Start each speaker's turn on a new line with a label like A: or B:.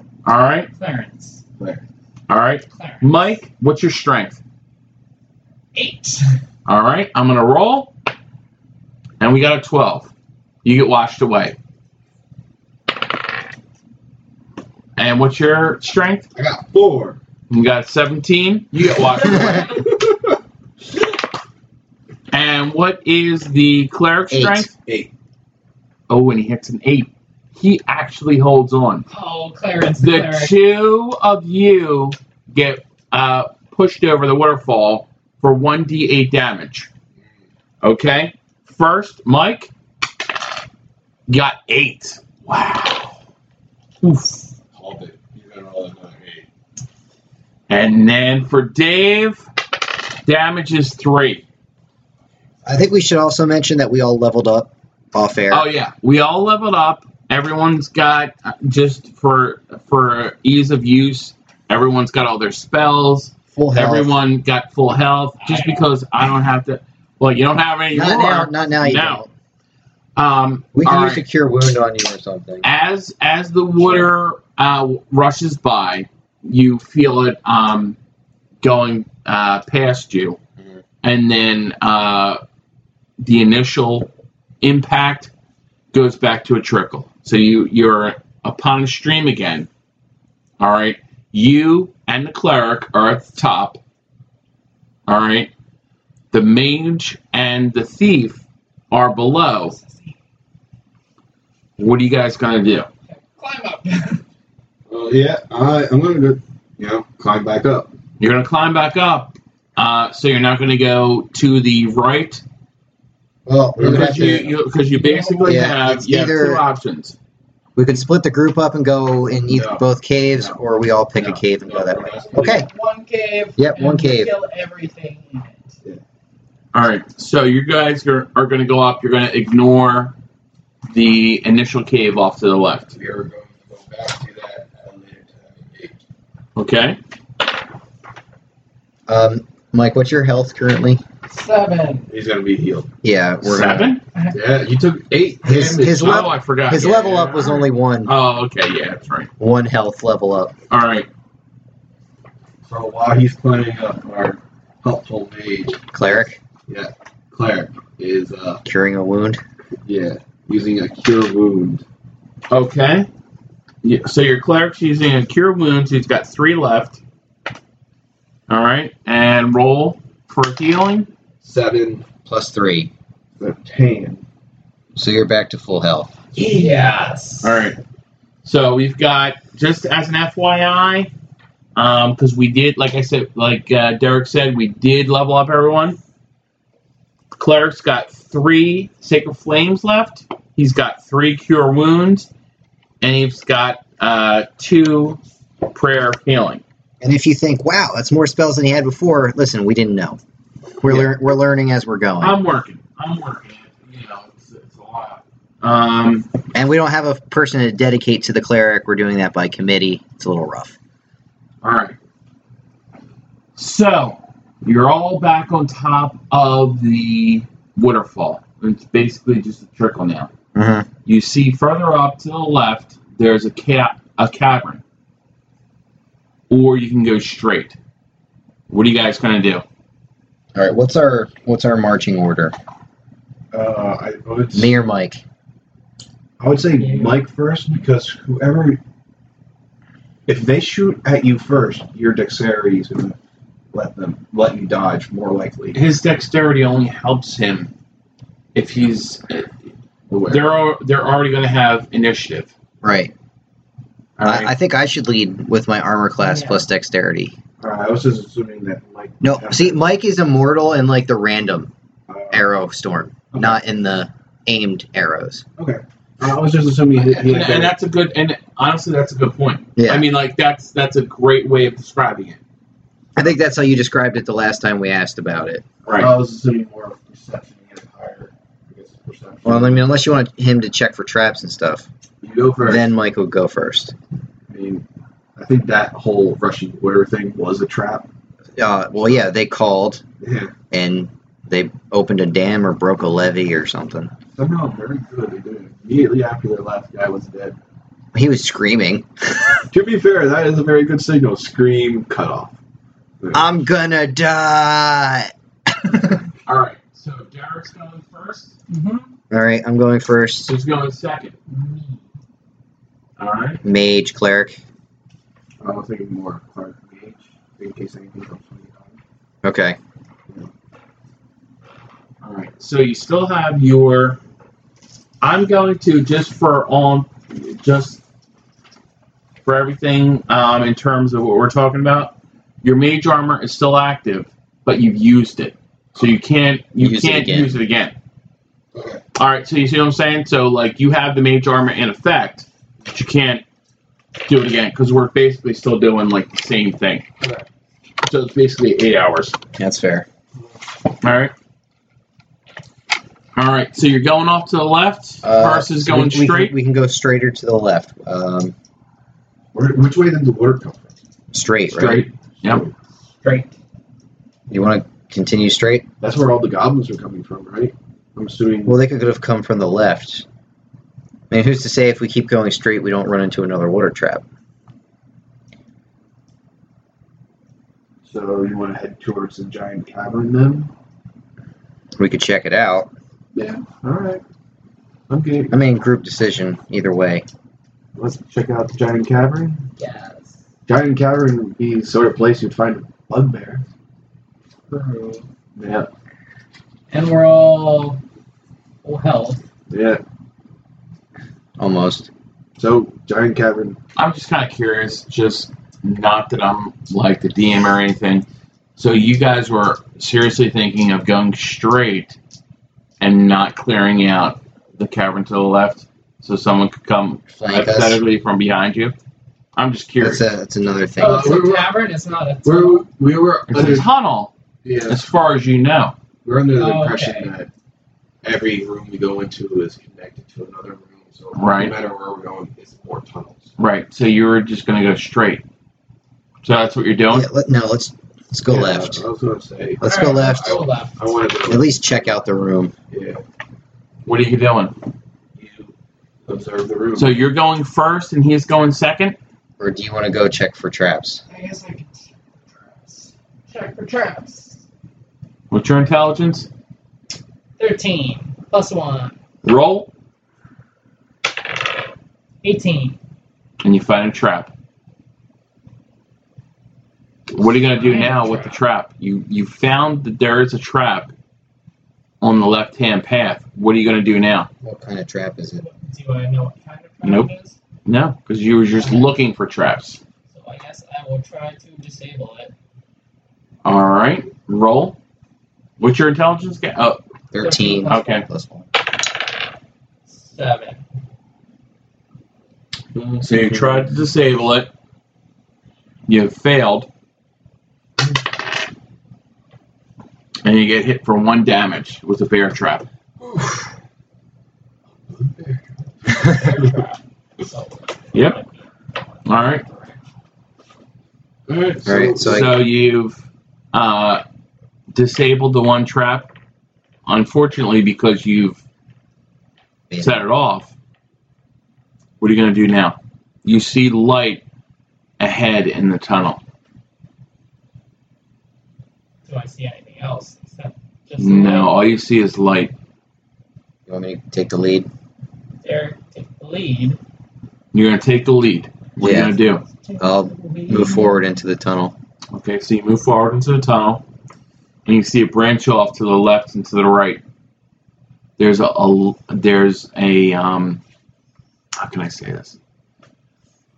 A: All right.
B: Clarence.
A: All right.
B: Clarence.
A: Mike, what's your strength?
B: Eight.
A: All right. I'm gonna roll, and we got a twelve. You get washed away. And what's your strength?
C: I got four.
A: You got 17. You get washed away. And what is the cleric
D: Eight.
A: strength?
C: Eight.
A: Oh, and he hits an eight. He actually holds on.
B: Oh, Clarence. The
A: The
B: cleric.
A: two of you get uh, pushed over the waterfall for 1d8 damage. Okay? First, Mike got eight. Wow. Oof.
C: Hold it. You got all another eight.
A: And then for Dave, damage is three.
D: I think we should also mention that we all leveled up off air.
A: Oh yeah, we all leveled up. Everyone's got uh, just for for ease of use. Everyone's got all their spells.
D: Full health.
A: Everyone got full health. Just because I don't have to. Well, you don't have any
D: Not now.
A: more.
D: Not now. You
A: No.
D: don't.
A: Um,
D: We can
A: all
D: use
A: right.
D: a cure wound on you or something.
A: as as the water uh, rushes by, you feel it um, going uh, past you,
C: Mhm.
A: and then uh, the initial impact goes back to a trickle. So you you're upon a stream again. All right, you and the cleric are at the top. All right, the mage and the thief are below. What are you guys gonna do?
B: Climb up.
C: Well, yeah, I, I'm gonna go, you know, climb back up.
A: You're gonna climb back up, uh, so you're not gonna go to the right
D: Well, we would have
A: because you,
D: to.
A: you, 'cause you basically
D: Yeah,
A: have
D: it's
A: you have
D: either-
A: two options.
D: We could split the group up and go in either,
C: No.
D: both caves,
C: No.
D: or we all pick a
C: No.
D: cave and
C: No,
D: go that
C: we're
D: way.
C: not splitting
D: Okay.
B: One cave.
D: Yep,
B: and
D: one cave.
B: Kill everything in it.
A: All right, so you guys are, are gonna go up. You're gonna ignore the initial cave off to the left.
C: We are going to go back to that at a later time. Eight.
A: Okay,
D: Um, Mike, what's your health currently?
B: Seven.
C: He's gonna be healed.
D: Yeah, we're gonna-
A: 7
C: Yeah, you took eight
D: His-
C: damage.
D: his
A: oh,
D: level-
A: I forgot.
D: His
A: Yeah,
D: level
A: yeah,
D: up was
A: all
D: only one,
A: Oh, okay, yeah, that's right.
D: one health level up.
A: All right,
C: So while he's climbing up, our helpful mage,
D: Cleric
C: yeah, cleric is uh,
D: curing a wound.
C: yeah, using a cure wound.
A: okay. Yeah, so your cleric's using a cure wounds. He's got three left. All right, and roll for healing.
C: Seven,
D: Plus three,
C: thirteen.
D: so you're back to full health.
B: Yes.
A: All right. So we've got just as an FYI, because um, we did, like I said, like uh, Derek said, we did level up everyone. Cleric's got three sacred flames left. He's got three cure wounds, and he's got uh, two prayer of healing.
D: And if you think, wow, that's more spells than he had before, listen, we didn't know. We're lear- we're learning as we're going,
A: I'm working. I'm working. You know, it's, it's a lot. Um,
D: and we don't have a person to dedicate to the cleric. We're doing that by committee. It's a little rough.
A: All right. So you're all back on top of the waterfall. It's basically just a trickle now.
D: Mhm.
A: You see further up to the left, there's a cap, a cavern, or you can go straight. What are you guys gonna do?
D: All right, what's our what's our marching order?
C: Uh, I would
D: Me or Mike?
C: I would say Mike first because whoever, if they shoot at you first, your dexterity is gonna let them let you dodge more likely.
A: His dexterity only helps him if he's.
C: Aware.
A: They're al- they're already gonna have initiative.
D: Right.
A: All right.
D: I, I think I should lead with my armor class
B: Yeah.
D: plus dexterity.
C: All right, I was just assuming that Mike.
D: No, see, Mike is immortal in like the random
C: Uh,
D: arrow storm,
C: Okay.
D: not in the aimed arrows.
C: I was just assuming he, he
A: and, and that's a good and honestly that's a good point
D: Yeah.
A: i mean like that's that's a great way of describing it
D: I think that's how you described it the last time we asked about it.
C: Right.
A: I
C: was assuming more of perception gets higher. I guess perception.
D: Well, I mean, unless you want him to check for traps and stuff,
C: you go first.
D: then Mike would go first.
C: I mean, I think that whole Russian border thing was a trap.
D: Uh, well, yeah, they called
C: Yeah.
D: and they opened a dam or broke a levee or something.
C: Somehow very good at doing it immediately after their last guy was dead.
D: He was screaming,
C: To be fair, that is a very good signal. Scream cut off.
D: "I'm gonna die!"
A: All right. So Derek's going first.
B: Mm-hmm.
D: All right, I'm going first.
A: Who's going second? All right.
D: Mage cleric.
C: I was thinking more Clark Mage in case anything comes from the
D: Okay.
A: All right. So you still have your. I'm going to just for on, just for everything um, in terms of what we're talking about. Your mage armor is still active, but you've used it, so you can't you
D: Use it
A: can't
D: again.
A: use it again.
C: Okay.
A: All right. So you see what I'm saying? So like you have the mage armor in effect, but you can't do it again because we're basically still doing like the same thing.
C: Okay.
A: So it's basically eight hours.
D: That's fair.
A: All right. All right. So you're going off to the left
D: Uh,
A: versus
D: so
A: going
D: we- we can-
A: straight.
D: We can go straighter to the left. Um,
C: Where, which way did the water come from?
D: straight, right?
A: straight. Yep.
B: Great.
D: You want to continue straight?
C: That's where all the goblins are coming from, right? I'm assuming.
D: Well, they could have come from the left. I mean, who's to say if we keep going straight, we don't run into another water trap?
C: so you want to head towards the giant cavern then?
D: We could check it out.
C: Yeah. All right. I'm game.
D: I mean, group decision, either way.
C: Let's check out the giant cavern.
B: Yes.
C: Giant cavern would be the sort of place you'd find a bugbear.
B: True.
C: Yeah.
B: And we're all full health.
C: Yeah.
D: Almost.
C: So giant cavern.
A: I'm just kind of curious. Just not that I'm like the DM or anything. So you guys were seriously thinking of going straight and not clearing out the cavern to the left, so someone could come
D: Flank us.
A: hypothetically from behind you. I'm just
D: That's,
A: curious.
D: a, that's another thing.
B: So Oh, it's
C: we're-
B: a
C: we're-
B: tavern. It's not a
C: Where
B: tunnel.
C: we were
A: It's
C: under uh,
A: a tunnel,
C: yeah
A: as far as you know.
C: we're under the
B: Oh,
C: impression
B: okay.
C: that every room we go into is connected to another room. So
A: Right.
C: no matter where we're going, it's more tunnels.
A: Right. So you were just going to go straight. So that's what you're doing.
D: Yeah, let, no, let's let's go
C: Yeah,
D: left.
C: I was gonna say.
D: Let's
B: All
D: go
B: right,
D: left.
B: Go left.
C: I want to go.
D: At least check out the room.
C: Yeah.
A: What are you doing?
C: You observe the room.
A: So you're going first and he's going second?
D: Or do you want to go check for traps?
B: I guess I could check for traps. Check for traps.
A: What's your intelligence?
B: Thirteen plus one.
A: Roll
B: Eighteen.
A: and you find a trap. What are you gonna do now with the trap? You you found that there is a trap on the left hand path. What are you gonna do now?
D: What kind of trap is it?
B: Do I know what kind of trap
A: Nope.
B: it is?
A: No, because you were just looking for traps.
B: So I guess I will try to disable it.
A: Alright, roll. What's your intelligence? ga- Oh,
D: Thirteen.
A: Okay.
D: Plus one.
B: Seven.
A: Mm-hmm. So you tried to disable it. You failed. And you get hit for one damage with a bear trap.
B: Trap. So-
A: Yep. All right.
C: All right.
D: All right,
A: So,
D: So I-
A: you've uh, disabled the one trap. Unfortunately, because you've
D: Yeah.
A: set it off, what are you going to do now? You see light ahead in the tunnel.
B: Do I see anything else? except just the
A: No,
B: light?
A: all you see is light.
D: You want me to take the lead?
B: Derek, take the lead.
A: You're gonna take the lead. What
D: Yeah.
A: are you gonna
D: I'll
B: Take the lead.
D: Move forward into the tunnel.
A: do? Okay, so you move forward into the tunnel, and you see a branch off to the left and to the right. There's a, a there's a um, how can I say this?